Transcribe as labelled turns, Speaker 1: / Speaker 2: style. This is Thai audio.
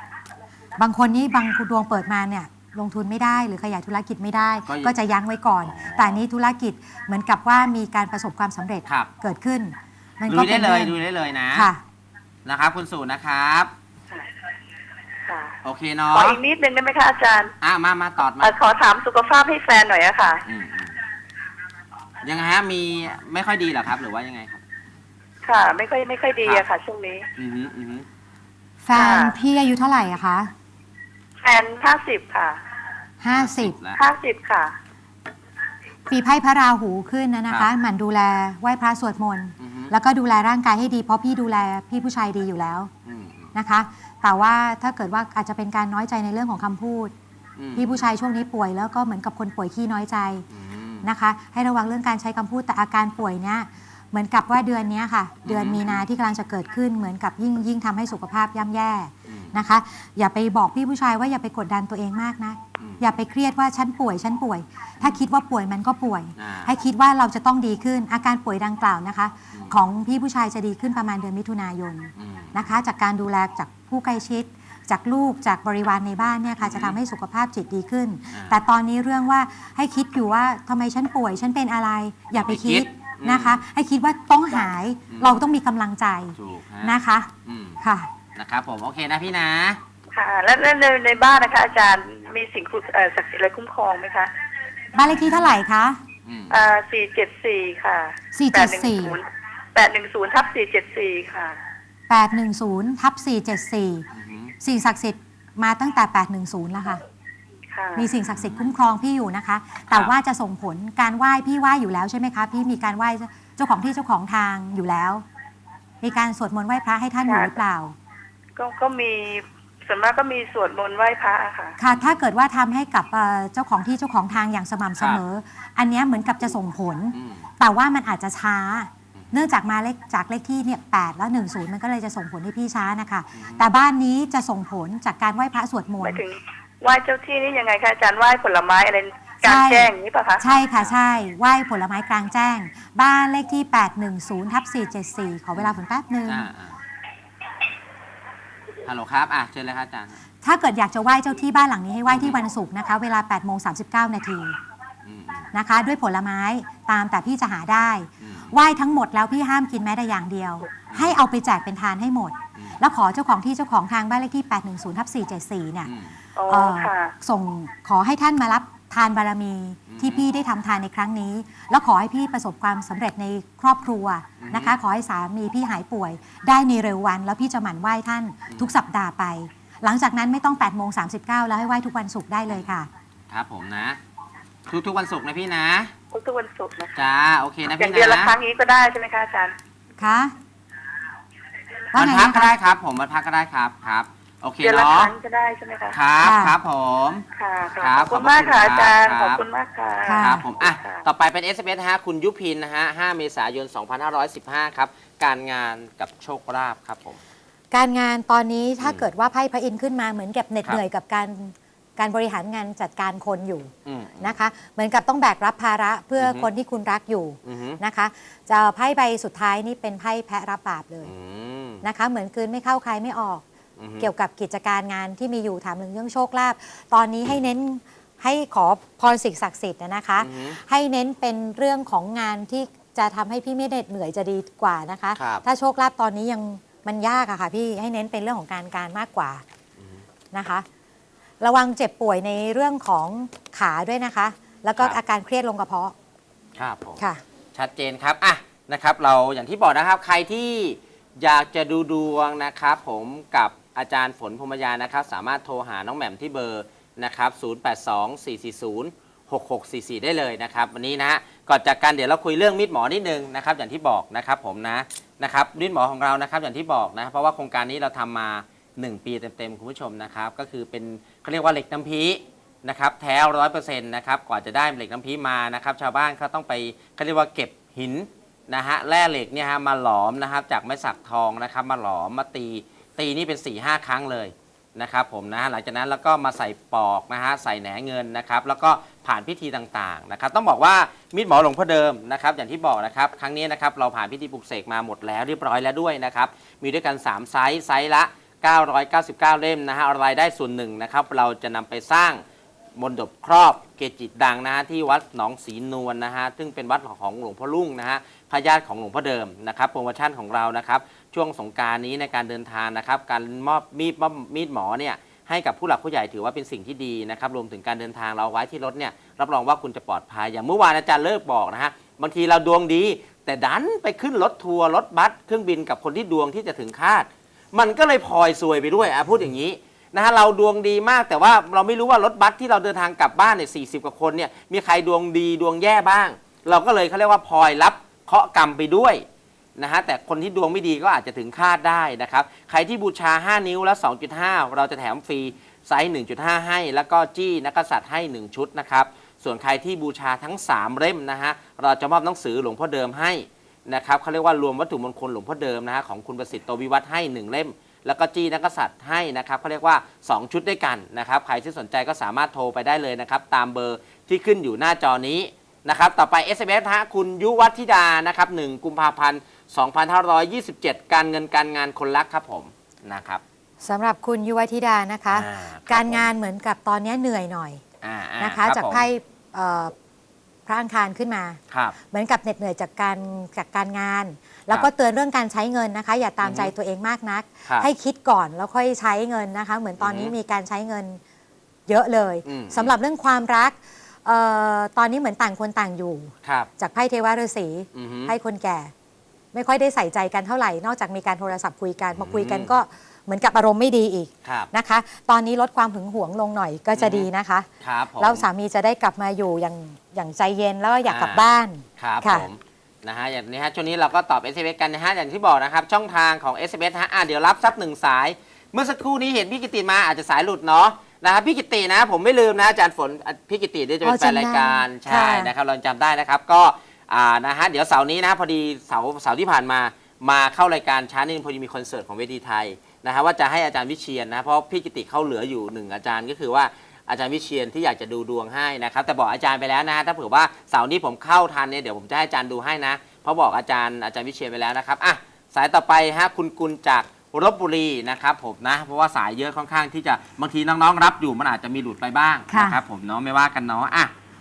Speaker 1: บางคนนี่บางดวงเปิดมาเนี่ยลงทุนไม่ได้หรือขยายธุรกิจไม่ได้
Speaker 2: ก็ยัง
Speaker 1: ก็จะยั้งไว้ก่อน
Speaker 2: อ๋อ
Speaker 1: แต่อันนี้ธุรกิจเหมือนกับว่ามีการประสบความสำเร็จ
Speaker 2: ครับ
Speaker 1: เกิดขึ้น มัน
Speaker 2: ดู
Speaker 1: ก็
Speaker 2: ได้
Speaker 1: เป็น
Speaker 2: เลย
Speaker 1: รื่อง
Speaker 2: ดูได้เลยนะ
Speaker 1: ค่ะ
Speaker 2: นะครับคุณสูนะครับ
Speaker 3: ค่ะ
Speaker 2: โอเคเนาะ
Speaker 3: ขออีกนิดนึงได้ไหมคะอาจารย์
Speaker 2: อะมามาตอดมา
Speaker 3: เอ่อขอถามสุขภาพให้แฟนหน่อยอะค่ะ
Speaker 2: อืมอืมยังไงฮะมีไม่ค่อยดีเหรอครับ หรือว่ายังไงครับ
Speaker 3: ค่ะ ไม่ค่อยไม่ค่อยดี
Speaker 2: ครับ
Speaker 3: อะค่ะ ช่วงนี้
Speaker 2: อือฮึอือฮึ
Speaker 1: แฟนพี่อายุเท่าไหร่อะคะ
Speaker 3: แฟนห้าสิบค่ะ
Speaker 1: ห้าสิบ
Speaker 2: แล้ว
Speaker 3: ห้าสิบค่ะ
Speaker 1: ปีไพ่พระราหูขึ้นนะนะ
Speaker 2: ครั
Speaker 1: คะ
Speaker 2: บ
Speaker 1: หมั่นดูแลไหว้พระสวดมนต์
Speaker 2: อือฮึ
Speaker 1: แล้วก็ดูแลร่างกายให้ดีเพราะพี่ดูแลพี่ผู้ชายดีอยู่แล้ว
Speaker 2: อืม
Speaker 1: นะคะ แต่ว่าถ้าเกิดว่าอาจจะเป็นการน้อยใจในเรื่องของคำพูด
Speaker 2: อืม
Speaker 1: พี่ผู้ชายช่วงนี้ป่วยแล้วก็เหมือนกับคนป่วยขี้น้อยใจ
Speaker 2: อืม
Speaker 1: นะคะ ให้ระวังเรื่องการใช้คำพูดแต่อาการป่วยเนี่ยเหมือนกับว่าเดือนเนี้ยค่ะ เดือนมีนาที่กำลังจะเกิดขึ้นเหมือนกับยิ่งยิ่งทำให้สุขภาพย่ำแย่
Speaker 2: อืม
Speaker 1: นะคะ อย่าไปบอกพี่ผู้ชายว่าอย่าไปกดดันตัวเองมากนะ
Speaker 2: อืม
Speaker 1: อย่าไปเครียดว่าฉันป่วยฉันป่วย ถ้าคิดว่าป่วยมันก็ป่วย
Speaker 2: อ่า
Speaker 1: ให้คิดว่าเราจะต้องดีขึ้น อาการป่วยดังกล่าวนะคะ
Speaker 2: อืม
Speaker 1: ของพี่ผู้ชายจะดีขึ้นประมาณเดือนมิถุนายน
Speaker 2: อืม
Speaker 1: นะคะ จากการดูแลจากผู้ใกล้ชิดจากลูกจากบริวารในบ้านเนี่ยค่ะ
Speaker 2: อืม
Speaker 1: จะทำให้สุขภาพจิตดีขึ้น
Speaker 2: อ่า
Speaker 1: แต่ตอนนี้เรื่องว่าให้คิดอยู่ว่าทำไมฉันป่วย ฉันเป็นอะไร อย่าไปคิด
Speaker 2: อย่าไปคิด
Speaker 1: นะคะ ให้คิดว่าต้องหาย
Speaker 2: อืม
Speaker 1: เราต้องมีกำลังใจ
Speaker 2: ถูกฮะ
Speaker 1: นะคะ
Speaker 2: อืม
Speaker 1: ค่ะ
Speaker 2: นะครับผมโอเคนะพี่นะ
Speaker 3: ค่ะ แล้วแล้วในในบ้านนะคะ อาจารย์มีสิ่งคุ้มเอ่อศักดิ์สิทธิ์อะไรคุ้มครองไหมคะ
Speaker 1: บ้านเลขที่เท่าไหร่คะ
Speaker 2: อืม
Speaker 3: อ่าสี่เจ็ดสี่ค่ะ
Speaker 1: 474
Speaker 3: แปดหนึ่งศูนย์ทับสี่เจ็ดสี่ค่ะ
Speaker 1: 810ทับ474
Speaker 2: อือฮึ
Speaker 1: สิ่งศักดิ์สิทธิ์มาตั้งแต่ 810 แล้วค่ะ
Speaker 3: ค่ะ
Speaker 1: มีสิ่งศักดิ์สิทธิ์คุ้มครองพี่อยู่นะคะ แต่ว่าจะส่งผลการไหว้พี่ไหว้อยู่แล้วใช่ไหมคะพี่มีการไหว้เจ้าของที่เจ้าของทางอยู่แล้ว มีการสวดมนต์ไหว้พระให้ท่านอยู่หรือเปล่า
Speaker 3: ก็ก็มีส่วนมากก็มีสวดมนต์ไหว้พระอะค่ะ
Speaker 1: ค่ะ ถ้าเกิดว่าทำให้กับเอ่อเจ้าของที่เจ้าของทางอย่างสม่ำเสมอ อันเนี้ยเหมือนกับจะส่งผล
Speaker 2: อืม
Speaker 1: แต่ว่ามันอาจจะช้า เนื่องจากมาเลขจากเลขที่เนี่ยแแล้ว10 มันก็เลยจะส่งผลให้พี่ช้านะคะ
Speaker 2: อืม
Speaker 1: แต่บ้านนี้จะส่งผลจากการไหว้พระสวดม
Speaker 3: หมานย
Speaker 1: ต์
Speaker 3: ถึงไหว้เจ้าที่นี่ยังไงคะอาจารย์ไหว้ผลไม้อะไรกลาร
Speaker 1: ใช่
Speaker 3: แจ้งอย่างนี้ป่ะคะ
Speaker 1: ใช่ค่ะใช่ ไหว้ผลไม้กลางแจ้ง บ้านเลขที่ 810ทับ474 ขอเวลาฝนแป๊บหนึ่ง
Speaker 2: อ่าอ่า ฮัลโหลครับ อะ เชิญเลยครับอาจารย์
Speaker 1: ถ้าเกิดอยากจะไหว้เจ้าที่บ้านหลังนี้ให้ไหว้ที่วันศุกร์นะคะ เวลา8โมง39นาที
Speaker 2: อืม
Speaker 1: นะคะ ด้วยผลไม้ตามแต่พี่จะหาได้
Speaker 2: อืม
Speaker 1: ไหว้ทั้งหมดแล้วพี่ห้ามกินแม้แต่อย่างเดียว ให้เอาไปแจกเป็นทานให้หมด
Speaker 2: อืม
Speaker 1: แล้วขอเจ้าของที่เจ้าของทางบ้านเลขที่ 810ทับ474เนี่ย
Speaker 2: อืม
Speaker 3: โอ้
Speaker 1: เอ่อ
Speaker 3: ค่ะ
Speaker 1: ส่งขอให้ท่านมารับ ทานบารมี
Speaker 2: อืม
Speaker 1: ที่พี่ได้ทำทานในครั้งนี้ แล้วขอให้พี่ประสบความสำเร็จในครอบครัว
Speaker 2: อืม
Speaker 1: นะคะ ขอให้สามีพี่หายป่วย ได้ในเร็ววัน แล้วพี่จะหมั่นไหว้ท่าน
Speaker 2: อืม
Speaker 1: ทุกสัปดาห์ไป หลังจากนั้นไม่ต้อง8โมง39แล้วให้ไหว้ทุกวันศุกร์ได้เลยค่ะ
Speaker 2: ครับผมนะ ทุกทุกวันศุกร์นะพี่นะ
Speaker 3: ทุกวันศุกร์นะคะ
Speaker 2: จ้าโอเคนะ
Speaker 3: อย่า
Speaker 2: พี่
Speaker 3: งเดือนละ
Speaker 2: นะ
Speaker 3: ครั้งนี้ก็ได้ใช่ไหมคะอาจารย์
Speaker 1: คะว่า
Speaker 2: วัน
Speaker 1: ไง
Speaker 2: พัก
Speaker 1: นะ
Speaker 2: ก็
Speaker 1: คะ
Speaker 2: ได้ครับ ผมวันพักก็ได้ครับครับ โอเค
Speaker 3: เดือนละ
Speaker 2: เนาะ
Speaker 3: ครั้งก็ได้ใช่ไหมคะ
Speaker 2: ครับ
Speaker 1: ค่ะ
Speaker 2: ครับผม
Speaker 3: ค่ะค่ะ
Speaker 2: ครับ
Speaker 3: ขอบคุณมากค่ะ
Speaker 2: ขอบคุณ
Speaker 3: อาจารย์
Speaker 2: ครับ
Speaker 3: ขอบคุณมากค่ะ
Speaker 1: ค่ะ
Speaker 2: ครับผมอะ
Speaker 3: ค่ะ
Speaker 2: ต่อไปเป็น SMS นะฮะคุณยุพินนะฮะ 5 เมษายน 2515 ครับ การงานกับโชคลาภครับผม
Speaker 1: การงานตอนนี้ถ้า
Speaker 2: อืม
Speaker 1: เกิดว่าไพ่พระอินทร์ขึ้นมาเหมือนกับเหน็ด
Speaker 2: ครับ
Speaker 1: เหนื่อยกับการการบริหารงานจัดการคนอยู่
Speaker 2: อืม
Speaker 1: นะคะ เหมือนกับต้องแบกรับภาระเพื่ออ
Speaker 2: อฮึ
Speaker 1: คนที่คุณรักอยู่
Speaker 2: อือฮึ
Speaker 1: นะคะจะไพ่ใบสุดท้ายนี่เป็นไพ่แพะรับบาปเลย
Speaker 2: อืม
Speaker 1: นะคะ เหมือนคืนไม่เข้าใครไม่ออก
Speaker 2: อือฮึ
Speaker 1: เกี่ยวกับกิจการงานที่มีอยู่ถามถึงเรื่องโชคลาภตอนนี้ให้เน้นให้ขอพรสิ่งศักดิ์สิทธิ์นะคะ
Speaker 2: อือฮึ
Speaker 1: ให้เน้นเป็นเรื่องของงานที่จะทำให้พี่ไม่เหน็ดเหนื่อยจะดีกว่านะคะ
Speaker 2: ครับ
Speaker 1: ถ้าโชคลาภตอนนี้ยังมันยากอะค่ะพี่ให้เน้นเป็นเรื่องของการการมากกว่า
Speaker 2: อือฮึ
Speaker 1: นะคะ ระวังเจ็บป่วยในเรื่องของขาด้วยนะคะ แล้วก็
Speaker 2: ครับ
Speaker 1: อาการเครียดลงกระเพาะ
Speaker 2: ครับผม
Speaker 1: ค่ะ
Speaker 2: ชัดเจนครับอะนะครับ เราอย่างที่บอกนะครับใครที่อยากจะดูดวงนะครับ ผมกับ อาจารย์ฝนพรมยานะครับ สามารถโทรหาน้องแหม่มที่เบอร์นะครับ0824406644 ได้เลยนะครับ วันนี้นะฮะก่อนจากกันเดี๋ยวเราคุยเรื่องมีดหมอนิดนึงนะครับ อย่างที่บอกนะครับผมนะนะครับมีดหมอของเรานะครับ อย่างที่บอกนะเพราะว่าโครงการนี้เราทำมา 1 ปีเต็มๆคุณผู้ชมนะครับก็คือเป็นเขาเรียกว่าเหล็กน้ำพีนะครับแท้ร้อยเปอร์เซ็นต์นะครับกว่าจะได้เหล็กน้ำพีมานะครับ ชาวบ้านเขาต้องไปเขาเรียกว่าเก็บหินนะฮะแร่เหล็กเนี่ยฮะมาหลอมนะครับจากไม้สักทองนะครับ มาหลอมมาตี ตีนี่เป็น4ี่ห้าครั้งเลยนะครับผมนะหลังจากนั้นแล้วก็มาใส่ปอกนะฮะใส่แหนเงินนะครับแล้วก็ผ่านพิธีต่างๆนะครับต้องบอกว่ามีดหมอหลวงพ่อเดิมนะครับอย่างที่บอกนะครับครั้งนี้นะครับเราผ่านพิธีปลุกเสกมาหมดแล้วเรียบร้อยแล้วด้วยนะครับมีด้วยกัน 3 ไซส์ไซส์ละ 999 เล่มนะฮะรายได้ส่วนหนึ่งนะครับเราจะนำไปสร้างมนดบครอบเกจิดังนะฮะที่วัดหนองศรีนวลนะฮะซึ่งเป็นวัดของหลวงพ่อลุ่งนะฮะพระญาติของหลวงพ่อเดิมนะครับโปรโมชั่นของเรานะครับ ช่วงสงการนี้ในการเดินทางนะครับ การมอบมีดมอบมีดหมอเนี่ยให้กับผู้หลักผู้ใหญ่ถือว่าเป็นสิ่งที่ดีนะครับรวมถึงการเดินทางเราไว้ที่รถเนี่ยรับรองว่าคุณจะปลอดภัย อย่างเมื่อวานอาจารย์เลิกบอกนะฮะบางทีเราดวงดี แต่ดันไปขึ้นรถทัวร์รถบัสเครื่องบินกับคนที่ดวงที่จะถึงคาด มันก็เลยพลอยซวยไปด้วยอะพูดอย่างนี้นะฮะเราดวงดีมากแต่ว่าเราไม่รู้ว่ารถบัสที่เราเดินทางกลับบ้านเนี่ยสีกว่าคนเนี่ยมีใครดวงดีดวงแย่บ้าง เราก็เลยเขาเรียกว่าพลอยรับเคาะกรรมไปด้วย นะฮะแต่คนที่ดวงไม่ดีก็อาจจะถึงคาดได้นะครับ ใครที่บูชา 5 นิ้วและ 2.5 เราจะแถมฟรีไซส์ 1.5 ให้ แล้วก็จี้นักษัตริย์ให้ 1 ชุดนะครับ ส่วนใครที่บูชาทั้ง 3 เล่มนะฮะเราจะมอบหนังสือหลวงพ่อเดิมให้นะครับเขาเรียกว่ารวมวัตถุมงคลหลวงพ่อเดิมนะฮะของคุณประสิทธิ์โตวิวัฒน์ให้ 1 เล่ม แล้วก็จี้นักกษัตริย์ให้นะครับเขาเรียกว่า 2 ชุดด้วยกันนะครับใครที่สนใจก็สามารถโทรไปได้เลยนะครับตามเบอร์ที่ขึ้นอยู่หน้าจอนี้นะครับต่อไป SMS ฮะคุณยุวัฒธิดานะครับ1กุมภาพันธ์ 2527 การเงินการงานคนรักครับผมนะครับ
Speaker 1: สำหรับคุณยุวธิดานะคะ
Speaker 2: อ่าครับ
Speaker 1: การงานเหมือนกับตอนนี้เหนื่อยหน่อย
Speaker 2: อ่าอ่า
Speaker 1: นะคะ
Speaker 2: รับ
Speaker 1: จาก
Speaker 2: ผม
Speaker 1: ไพ่เอ่อพระอังคารขึ้นมา
Speaker 2: ครับ
Speaker 1: เหมือนกับเหน็ดเหนื่อยจากการจากการงาน แล้วก็เตือนเรื่องการใช้เงินนะคะ อย่าตาม
Speaker 2: อือฮึ
Speaker 1: ใจตัวเองมากนัก
Speaker 2: ครับ
Speaker 1: ให้คิดก่อนแล้วค่อยใช้เงินนะคะ เหมือนตอนนี้
Speaker 2: อือฮึ
Speaker 1: มีการใช้เงินเยอะเลย
Speaker 2: อืม
Speaker 1: สำหรับเรื่องความรักเออตอนนี้เหมือนต่างคนต่างอยู่
Speaker 2: ครับ
Speaker 1: จากไพ่เทวฤาษี
Speaker 2: อือฮึ
Speaker 1: ให้คนแก่ ไม่ค่อยได้ใส่ใจกันเท่าไหร่ นอกจากมีการโทรศัพท์คุยกันพอคุยกัน
Speaker 2: อืม
Speaker 1: ก็เหมือนกับอารมณ์ไม่ดีอีก
Speaker 2: ครับ
Speaker 1: นะคะ ตอนนี้ลดความหึงหวงลงหน่อยก็จะ
Speaker 2: อือฮึ
Speaker 1: ดีนะคะ
Speaker 2: ครับผม
Speaker 1: แล้วสามีจะได้กลับมาอยู่อย่างอย่างใจเย็นแล้วก็อยากกลับ
Speaker 2: อ่า
Speaker 1: บ้าน
Speaker 2: ครับ
Speaker 1: ค่ะ
Speaker 2: ผมนะฮะอย่างนี้ฮะช่วงนี้เราก็ตอบ SMS กันนะฮะอย่างที่บอกนะครับ ช่องทางของ SMS ฮะอะเดี๋ยวรับสักหนึ่งสาย เมื่อสักครู่นี้เห็นพี่กิติมาอาจจะสายหลุดเนาะนะครับพี่กิตินะ ผมไม่ลืมนะอาจารย์ฝนอะพี่กิติเนี่ยจะเป็น
Speaker 1: อ๋อ
Speaker 2: แฟนรายการ
Speaker 1: จำได้
Speaker 2: ใช่
Speaker 1: ค่ะ
Speaker 2: นะครับเราจำได้นะครับก็ อ่านะฮะเดี๋ยวเสาร์นี้นะพอดีเสาร์เสาร์ที่ผ่านมามาเข้ารายการช้านิดนึงพอดีมีคอนเสิร์ตของเวทีไทยนะฮะว่าจะให้อาจารย์วิเชียนนะเพราะพี่กิติเข้าเหลืออยู่หนึ่งอาจารย์ก็คือว่าอาจารย์วิเชียนที่อยากจะดูดวงให้นะครับแต่บอกอาจารย์ไปแล้วนะฮะถ้าเผื่อว่าเสาร์นี้ผมเข้าทันเนี่ยเดี๋ยวผมจะให้อาจารย์ดูให้นะเพราะบอกอาจารย์อาจารย์วิเชียนไปแล้วนะครับอะสายต่อไปฮะคุณกุลจากลบบุรีนะครับผมนะ เพราะว่าสายเยอะค่อนข้างที่จะบางทีน้องๆ รับอยู่มันอาจจะมีหลุดไปบ้าง
Speaker 1: ค่ะ
Speaker 2: นะครับผมเนาะไม่ว่ากันเนาะอะ